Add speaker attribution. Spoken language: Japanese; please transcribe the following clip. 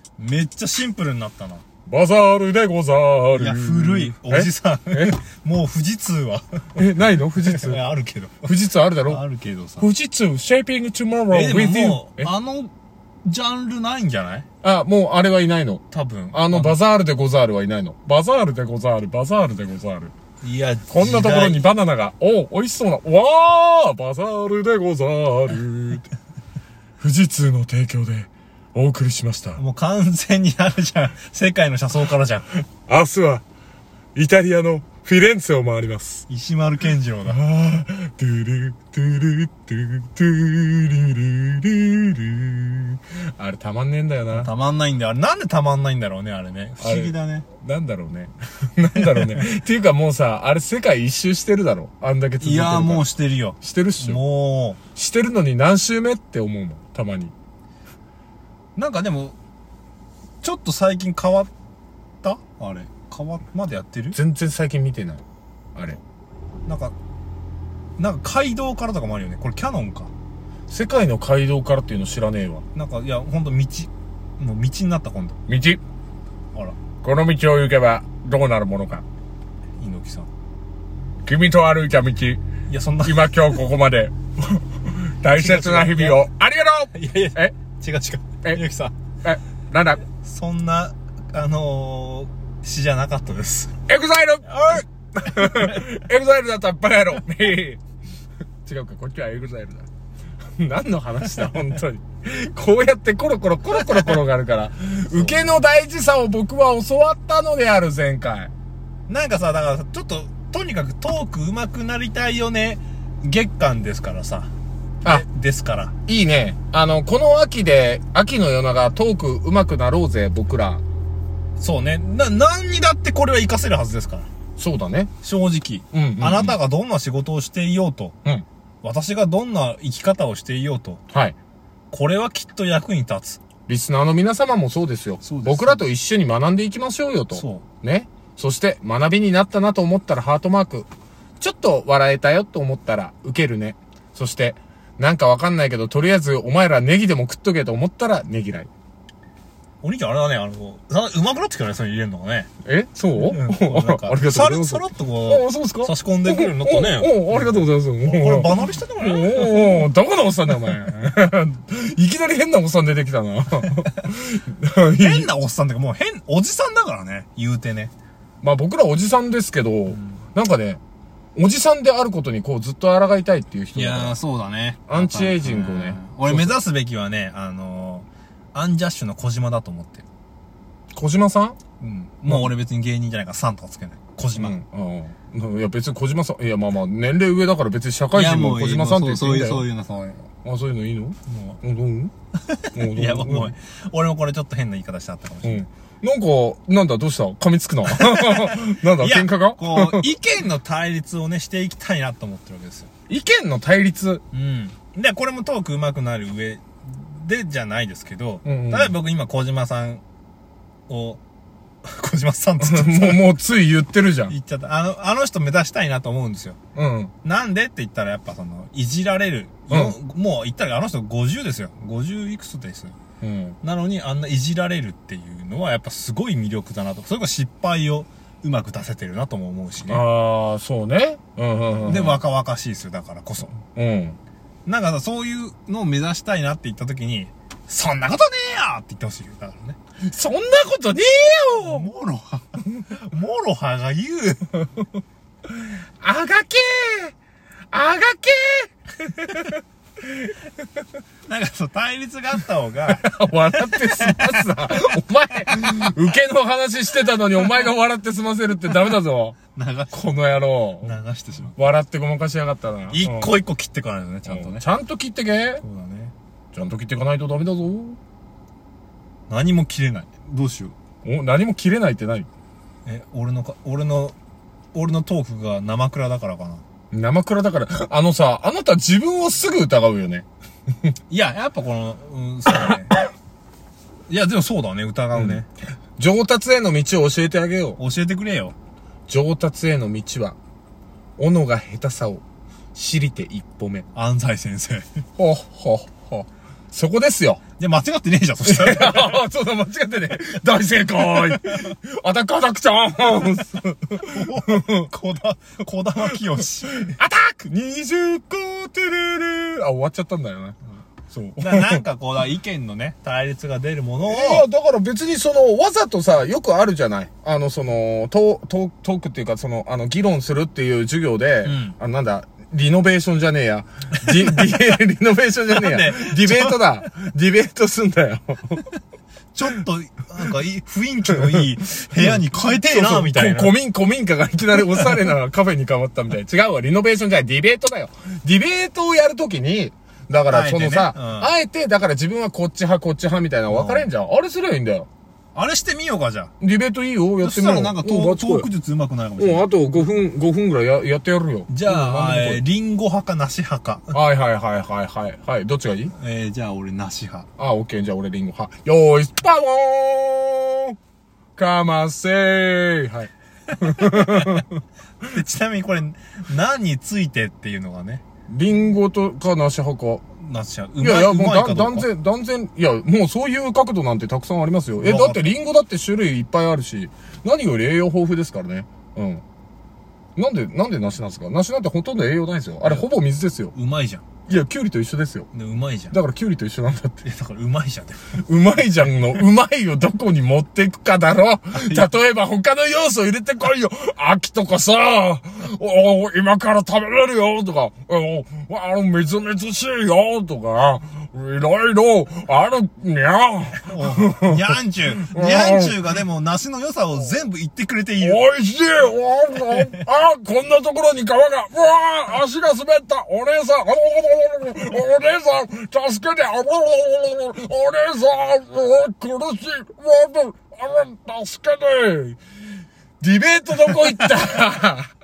Speaker 1: めっちゃシンプルになったな。
Speaker 2: バザールでござる。
Speaker 1: いや、古い。おじさん。もう富士通 は。
Speaker 2: え。え、ないの富士
Speaker 1: い
Speaker 2: 通。
Speaker 1: やあるけど。
Speaker 2: 富士通あるだろ
Speaker 1: あるけどさ。
Speaker 2: 富士通、シェイピングトゥモロ
Speaker 1: え、
Speaker 2: ー、
Speaker 1: で
Speaker 2: with you.
Speaker 1: もも
Speaker 2: え
Speaker 1: う、あの、ジャンルないんじゃない
Speaker 2: あ、もうあれはいないの。
Speaker 1: 多分。
Speaker 2: あの、バザールでござるはいないの。バザールでござる、バザールでござる。
Speaker 1: いや、
Speaker 2: こんなところに
Speaker 1: 時
Speaker 2: バナナが、おう、美味しそうな、わー、バザールでござる。富士通の提供でお送りしました。
Speaker 1: 代。もう完全にあるじゃん。 世界の車窓からじゃん。
Speaker 2: 明日は、イタリアのフィレンツェを回ります。
Speaker 1: 石丸健次郎だ。
Speaker 2: あー、トゥル、トゥル、トゥル、トゥルルルル。あれたまんねえんだよな。
Speaker 1: たまんないんだよ。あれなんでたまんないんだろうね、あれね。不思議だね。
Speaker 2: なんだろうね。 なんだ ろうね。っていうかもうさ、あれ世界一周してるだろ。あんだけ続い
Speaker 1: い
Speaker 2: てるから。
Speaker 1: や、もう
Speaker 2: し
Speaker 1: してるよ。
Speaker 2: てるっしょ。
Speaker 1: も
Speaker 2: してるのに何周目って思うのたまに。
Speaker 1: う、なんかでも、ちょっと最近変わったあれ。変わっ、まだやってる
Speaker 2: 全然最近見てない。あれ。
Speaker 1: なんか、なんか街道からとかもあるよね。これキャノンか。
Speaker 2: 世界の街道からっていうの知らねえわ。
Speaker 1: なんか、いや、ほんと道。もう道になった、今度。
Speaker 2: 道。
Speaker 1: あら、
Speaker 2: この道を行けばどうなるものか。
Speaker 1: 猪木さん。
Speaker 2: 君と歩いた道。
Speaker 1: いや、そんな。い
Speaker 2: 今今日ここま で。大切な日々を。ありがとう
Speaker 1: やいや、
Speaker 2: え、
Speaker 1: 違う違う。
Speaker 2: え
Speaker 1: 猪木さん。
Speaker 2: え、なんだ
Speaker 1: そんな、あのー、詩じゃなかったです。
Speaker 2: エグザイル エグザイルだったらバカ 野郎違うか、こっちはエグザイルだ。 何の話だ、本当に。こうやってコロコロコロコロ転がるから、受けの大事さを僕は教わったのである、前回。
Speaker 1: なんかさ、だからさちょっと、とにかくトーク上手くなりたいよね。月間ですからさ。
Speaker 2: あ、
Speaker 1: ですから。
Speaker 2: いいね。あの、この秋で、秋の夜長、トーク上手くなろうぜ、僕ら。
Speaker 1: そうね。な、何にだってこれは活かせるはずですから。
Speaker 2: そうだね。
Speaker 1: 正直。
Speaker 2: うんうんうん
Speaker 1: あなたがどんな仕事をしていようと。
Speaker 2: うん。
Speaker 1: 私がどんな生き方をしていようと、
Speaker 2: はい。
Speaker 1: これはきっと役に立つ。
Speaker 2: リスナーの皆様もそうですよ。
Speaker 1: そうです
Speaker 2: 僕らと一緒に学んでいきましょうよと。
Speaker 1: そ
Speaker 2: ね。そして、学びになったなと思ったらハートマーク。ちょっと笑えたよと思ったら、ウケるね。そして、なんかわかんないけど、とりあえず、お前らネギでも食っとけと思ったら、ネギらい。
Speaker 1: お兄ちゃんあれだね、あの、なうまくなってきたね、それ入れるのがね。
Speaker 2: えそう、
Speaker 1: う
Speaker 2: あ
Speaker 1: ん
Speaker 2: らありがとうござ
Speaker 1: さ
Speaker 2: いま
Speaker 1: ら、
Speaker 2: す。
Speaker 1: さらっと
Speaker 2: あ
Speaker 1: こ
Speaker 2: あ、そうですか
Speaker 1: う、差し込んでくるようになったね。
Speaker 2: おおおありがとうございます。
Speaker 1: これ離れしてたか
Speaker 2: お
Speaker 1: らね。
Speaker 2: うおうおうどこのおっさんだよ、お前。 いきなり変なおっさん出てきたな。
Speaker 1: 変なおっさんとか、もう変、おじさんだからね、言うてね。
Speaker 2: まあ僕らおじさんですけど、なんかね、おじさんであることにこうずっと抗いたいっていう人だから
Speaker 1: そうだね。
Speaker 2: アンチエイジングをね
Speaker 1: うん俺目指すべきはね、あのー、アンジャッシュの小島だと思ってる。
Speaker 2: 小島さん
Speaker 1: うん。もう俺別に芸人じゃないから、さんとかつけない。小島。
Speaker 2: うんうん。いや別に小島さん、いやまあまあ年齢上だから別に社会人も小島さんって言っていいんだよ。
Speaker 1: いうの、そういう
Speaker 2: あ、そういうのいいの
Speaker 1: の。も
Speaker 2: うん、どうんうん どう
Speaker 1: ういや、もう、ごめん俺もこれちょっと変な言い方しちゃったかもし
Speaker 2: う
Speaker 1: れない。
Speaker 2: ん。なんか、なんだ、どうした噛みつくな。 なんだ、
Speaker 1: いや
Speaker 2: 喧嘩が
Speaker 1: こう、意見の対立をね、していきたいなと思ってるわけですよ。
Speaker 2: 意見の対 立。
Speaker 1: うん。で、これもトーク上手くなる上でじゃないですけど、
Speaker 2: うんうん
Speaker 1: 例えば僕今小島さんを、 小島さんって言っちゃっ
Speaker 2: もう、もうつい言ってるじゃ
Speaker 1: た
Speaker 2: ん。
Speaker 1: 言っちゃった。あの、あの人目指したいなと思うんですよ。
Speaker 2: うん。
Speaker 1: なんでって言ったらやっぱその、いじられる。
Speaker 2: うん
Speaker 1: よもう言ったらあの人50ですよ。50いくつですよ。
Speaker 2: うん。
Speaker 1: なのにあんないじられるっていうのはやっぱすごい魅力だなと。それこそ失敗をうまく出せてるなとも思うしね。
Speaker 2: ああ、そうね。うんうんうん。
Speaker 1: で、、若々しいですよ。だからこそ。
Speaker 2: うん。
Speaker 1: なんかさ、そういうのを目指したいなって言った時に、そんなことねえよって言ってほしいよ。だからね。
Speaker 2: そんなことねえよ
Speaker 1: モロハ、モロハが言う。
Speaker 2: あがけーあがけ
Speaker 1: なんかそう、対立があった方が、
Speaker 2: ー 笑ってすますな。お前、受けの話してたのにお前が笑って済ませるってダメだぞ。
Speaker 1: 流し、
Speaker 2: この野郎。
Speaker 1: 流してしまう。
Speaker 2: 笑ってごまかしやがったな。
Speaker 1: 一
Speaker 2: うん
Speaker 1: 個一個切ってからだよね、ちゃんと
Speaker 2: うん
Speaker 1: ね。
Speaker 2: ちゃんと切ってけ
Speaker 1: そうだね。
Speaker 2: ちゃんと切っていかないとダメだぞ。
Speaker 1: 何も切れない。どうしよう。
Speaker 2: お、何も切れないって何
Speaker 1: え、俺のか、俺の俺のトークが生蔵だからかな。
Speaker 2: 生倉だから、あのさ、あなた自分をすぐ疑うよね。
Speaker 1: いや、やっぱこの、うん、そう だね。いや、でもそうだね、疑うね。
Speaker 2: 上達への道を教えてあげよう。
Speaker 1: 教えてくれよ。
Speaker 2: 上達への道は、斧が下手さを知りて一歩目。
Speaker 1: 安西先生。
Speaker 2: ほっほっほ。そこですよ。
Speaker 1: で、間違ってねえじゃん、そした ら。
Speaker 2: ああ、そうだ、間違ってね。大正解アタックアタックチャンス
Speaker 1: こだ、こだまきよし。
Speaker 2: アタック !20 個てるるあ、終わっちゃったんだよね。そう。い
Speaker 1: ななんかこうだ、意見のね、対立が出るものを、
Speaker 2: や、だから別にその、わざとさ、よくあるじゃないあの、その、トートートークっていうか、その、あの、議論するっていう授業で、
Speaker 1: ん
Speaker 2: あの、なんだ、リノベーションじゃねえや。リ、リ、リ ノベーションじゃねえや
Speaker 1: なんで。
Speaker 2: ディベートだ。ディベートすんだよ。
Speaker 1: ちょっと、なんかいい、雰囲気のいい部屋に変えてえ
Speaker 2: そうそ
Speaker 1: な、
Speaker 2: う
Speaker 1: みたいな。
Speaker 2: こ古民、古民家がいきなりおしゃれなカフェに変わったみたいな。違うわ、リノベーションじゃない、ディベートだよ。ディベートをやるときに、だからそのさ、あ
Speaker 1: あ
Speaker 2: え,、て、だから自分はこっち派、こっち派みたいなの分かれんじゃん。あれすりゃいいんだよ。
Speaker 1: あれしてみようか、じゃあ。
Speaker 2: ディベートいいよ、や
Speaker 1: そ
Speaker 2: って
Speaker 1: し
Speaker 2: み
Speaker 1: た
Speaker 2: よ
Speaker 1: ら
Speaker 2: う。
Speaker 1: なんかト
Speaker 2: もう
Speaker 1: ー
Speaker 2: ガ
Speaker 1: ト
Speaker 2: チ声
Speaker 1: ーク術うまくなるかもしれ
Speaker 2: も
Speaker 1: な
Speaker 2: う
Speaker 1: い。
Speaker 2: あと5分、5分ぐらいややってやるよ。
Speaker 1: じゃあ、え
Speaker 2: う
Speaker 1: ー
Speaker 2: ん
Speaker 1: リンゴ派か梨派か。
Speaker 2: はいはいはいはいはい。はい、どっちがいい
Speaker 1: えー、じゃあ俺 梨派。
Speaker 2: あ、オッケー、じゃあ俺リンゴ派。よーい、パオーンかませーはい。
Speaker 1: で、ちなみにこれ、何についてっていうのがね、
Speaker 2: リンゴとか梨派か。
Speaker 1: 梨派。う
Speaker 2: い
Speaker 1: まい
Speaker 2: やいや、
Speaker 1: う
Speaker 2: もう
Speaker 1: まいか
Speaker 2: だ
Speaker 1: ど
Speaker 2: 断
Speaker 1: うか。
Speaker 2: 然、断然、いや、もうそういう角度なんてたくさんありますよ。え、
Speaker 1: わか
Speaker 2: だ
Speaker 1: っ
Speaker 2: ってリンゴだって種類いっぱいあるし、何より栄養豊富ですからね。うん。なんで、なんで梨なんですか梨なんてほとんど栄養ないですよ。あれ、ほぼ水ですよ。
Speaker 1: うまいじゃん。
Speaker 2: いや、キュウリと一緒ですよ。
Speaker 1: でうまいじゃん。い
Speaker 2: だからキュウリと一緒なんだって。
Speaker 1: や、だからうまいじゃん。
Speaker 2: うまいじゃんの、うまいをどこに持っていくかだろ。例えば他の要素入れてこいよ。秋とかさ、おー今から食べれるよとか、おーあの、みずみずしいよとか、いろいろあるにゃ。
Speaker 1: おにゃんちゅう。にゃんちゅうがでも、梨の良さを全部言ってくれている。
Speaker 2: おいしいおーあーこんなところに川がうわー足が滑ったお姉さんお姉さん助けてお姉さんうわ苦しいわあら助けてディベートどこ行った